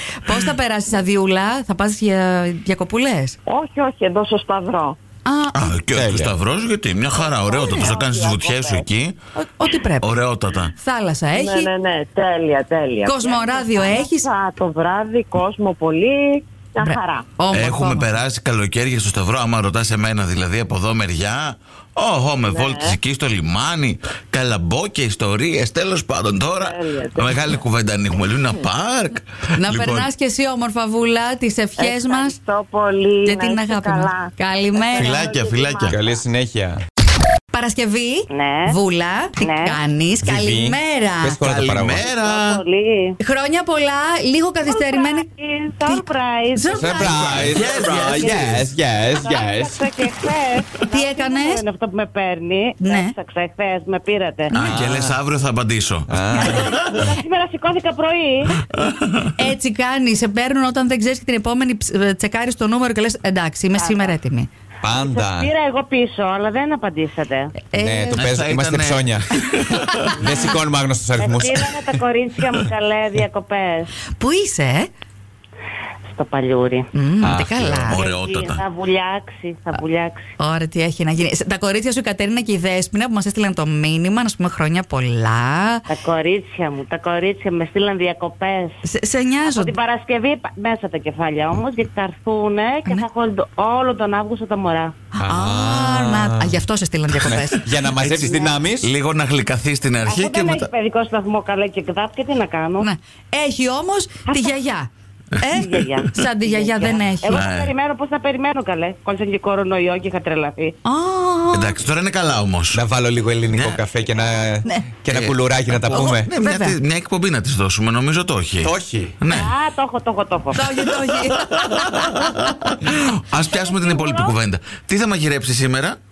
Πώ θα περάσει, Αδιούλα, θα πα για διακοπούλε. όχι, όχι, εδώ στο Σταυρό. Α, Α, και ο Τέλεια. Σταυρό, γιατί μια χαρά, ωραιότατο. Θα κάνει τι βουτιέ σου εκεί. ό- ό,τι πρέπει. Ωραιότατα. Θάλασσα Ναι, έχει. ναι, ναι, τέλεια, τέλεια. Κοσμοράδιο έχει. Πιάσα το βράδυ, κόσμο πολύ. Μια χαρά. Έχουμε περάσει καλοκαίρια στο Σταυρό. Άμα ρωτά εμένα δηλαδή από εδώ μεριά. Όχο, με βόλτες εκεί στο λιμάνι, καλαμπόκια, ιστορίε. Τέλο πάντων τώρα, Τέλεια, τέλεια. μεγάλη κουβέντα ανοίγουμε. Λούνα Πάρκ. Να Λοιπόν, περνά και εσύ όμορφα, Βούλα, τι ευχέ μα Ευχαριστώ πολύ. και να την είστε αγάπη καλά. μα. Καλημέρα. Φιλάκια, φιλάκια. Καλή συνέχεια. Παρασκευή. Ναι. Βούλα, τι Ναι. κάνει. Πε Καλημέρα. χώρα τα παραγωγά. Καλημέρα. Πολύ. Χρόνια πολλά, λίγο καθυστερημένη. Surprise. Surprise, Yes, surprise, yes, yes, yes, yes. Ψάξα και χθε. Τι έκανες? Είναι αυτό που με παίρνει. Ναι. Τα Ψάξα χθε, με πήρατε. Α, και λε αύριο θα απαντήσω. Αλλά Σήμερα σηκώθηκα πρωί. Έτσι κάνει. Σε παίρνουν όταν δεν ξέρει και την επόμενη τσεκάρει το νούμερο και λε: Εντάξει, είμαι σήμερα έτοιμη. Πάντα. Πήρα εγώ πίσω, αλλά δεν απαντήσατε. Ε, Ναι, το θα παίζω. Είμαστε ήτανε- ψώνια. Δεν σηκώνουμε άγνωστου Με αριθμού. στείλανε τα κορίτσια μου καλέ διακοπέ Πού είσαι, ε? στο παλιούρι. Μμμ, Αχ, τι καλά. Ωραιότατα. Θα βουλιάξει, θα βουλιάξει. Ωραία, τι έχει να γίνει. Σε- Τα κορίτσια σου, η Κατέρινα και η Δέσποινα που μα έστειλαν το μήνυμα, να σου πούμε χρόνια πολλά. Τα κορίτσια μου, τα κορίτσια μου, με στείλαν διακοπέ. Σε, σε Από την νοιάζονται. Παρασκευή πα- μέσα τα κεφάλια όμω, γιατί θα έρθουν και θα χωρίζουν όλο τον Αύγουστο τα μωρά. Α, να- α, γι' αυτό σε στείλαν διακοπέ. Ναι. Για να μαζέψει δυνάμει. Λίγο να γλυκαθεί στην αρχή Αφού και δεν μετά. έχει παιδικό σταθμό καλά και ΚΔΑΠ και τι να κάνω. Ναι. Έχει όμω τη γιαγιά. Τη γιαγιά. Ε, σαν τη γιαγιά δεν έχει. Εγώ Α, θα Ναι. περιμένω, πώ θα περιμένω καλέ. Κόλλησα και κορονοϊό και είχα τρελαθεί. Εντάξει, τώρα είναι καλά όμω. Να βάλω λίγο ελληνικό καφέ και ένα, και ένα κουλουράκι να τα πούμε. Ναι, μια, Βέβαια. μια εκπομπή να τη δώσουμε, νομίζω το όχι. Το όχι. Ναι. Α, το έχω, το έχω, το έχω. το έχει, το έχει. Α πιάσουμε την υπόλοιπη κουβέντα. Τι θα μαγειρέψει σήμερα,